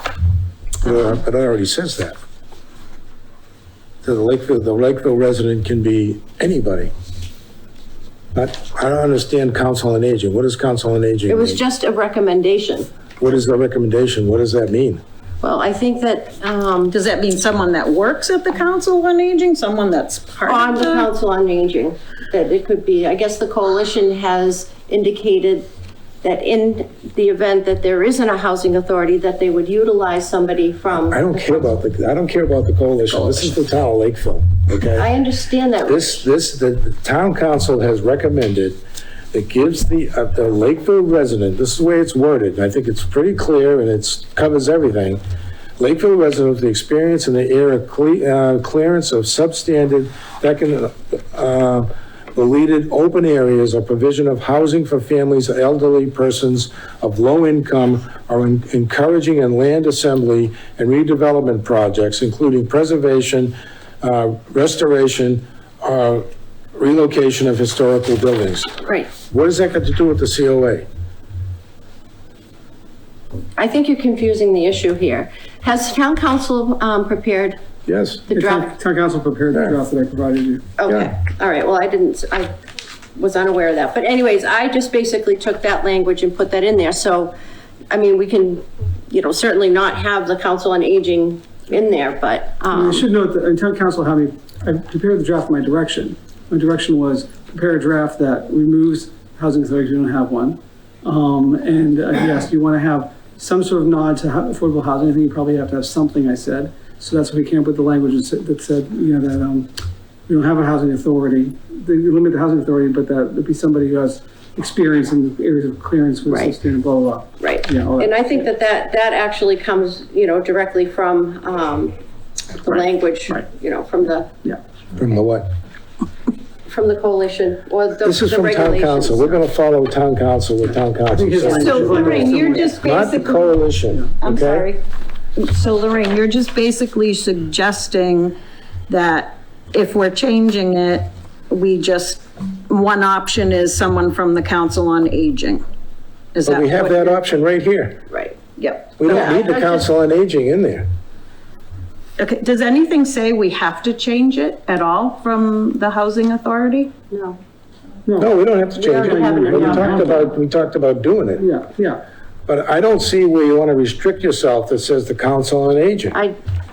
Uh, But it already says that. The Lakeville, the Lakeville resident can be anybody. But I don't understand council on aging. What does council on aging It was mean? just a recommendation. What is the recommendation? What does that mean? Well, I think that, um, does that mean someone that works at the Council on Aging, someone that's part On of the the? Council on Aging, that it could be, I guess the coalition has indicated that in the event that there isn't a housing authority, that they would utilize somebody from. I don't care about the, I don't care about the coalition. This is the town of Lakeville, I okay? understand that. This, this, the the town council has recommended that gives the, uh, the Lakeville resident, this is the way it's worded, and I think it's pretty clear and it's, covers everything. Lakeville resident with the experience in the era cle- uh, clearance of substandard, vacant, uh, deleted open areas or provision of housing for families, or elderly persons of low income are en- encouraging in land assembly and redevelopment projects, including preservation, uh, restoration, uh, relocation of historical buildings. Right. What has that got to do with the COA? I think you're confusing the issue here. Has town council, um, prepared? Yes. The draft. Town town council prepared the draft that I provided you. Okay, Yeah. all right, well, I didn't, I was unaware of that. But anyways, I just basically took that language and put that in there. So, I mean, we can, you know, certainly not have the Council on Aging in there, but, um. I should note that, and town council had me, I prepared the draft in my direction. My direction was prepare a draft that removes housing authority, you don't have one. Um, and uh, yes, you want to have some sort of nod to ho- affordable housing, I think you probably have to have something, I said. So that's why we came up with the language that said- that said, you know, that, um, we don't have a housing authority. They limit the housing authority, but that would be somebody who has experience in the areas of clearance with Right. sustainable, blah, blah. Right. Yeah, all right. And I think that that, that actually comes, you know, directly from, um, the language, right. you know, from the, Yeah. From the what? from the coalition or the This is the from town council. We're regulations. going to follow town council with town council. his says. language- So Lorraine, you're just Not the basically, coalition, I'm okay? sorry, So Lorraine, you're just basically suggesting that if we're changing it, we just, one option is someone from the Council on Aging. Is that But we have what that you're- option right here. right. Yep. We don't need the I- I council on aging in there. Okay, does anything say we have to change it at all from the Housing Authority? No. No, we don't have to change already it. have it in But We our talked about, we talked about doing it. Yeah, yeah. But I don't see where you want to restrict yourself that says the council on aging. I,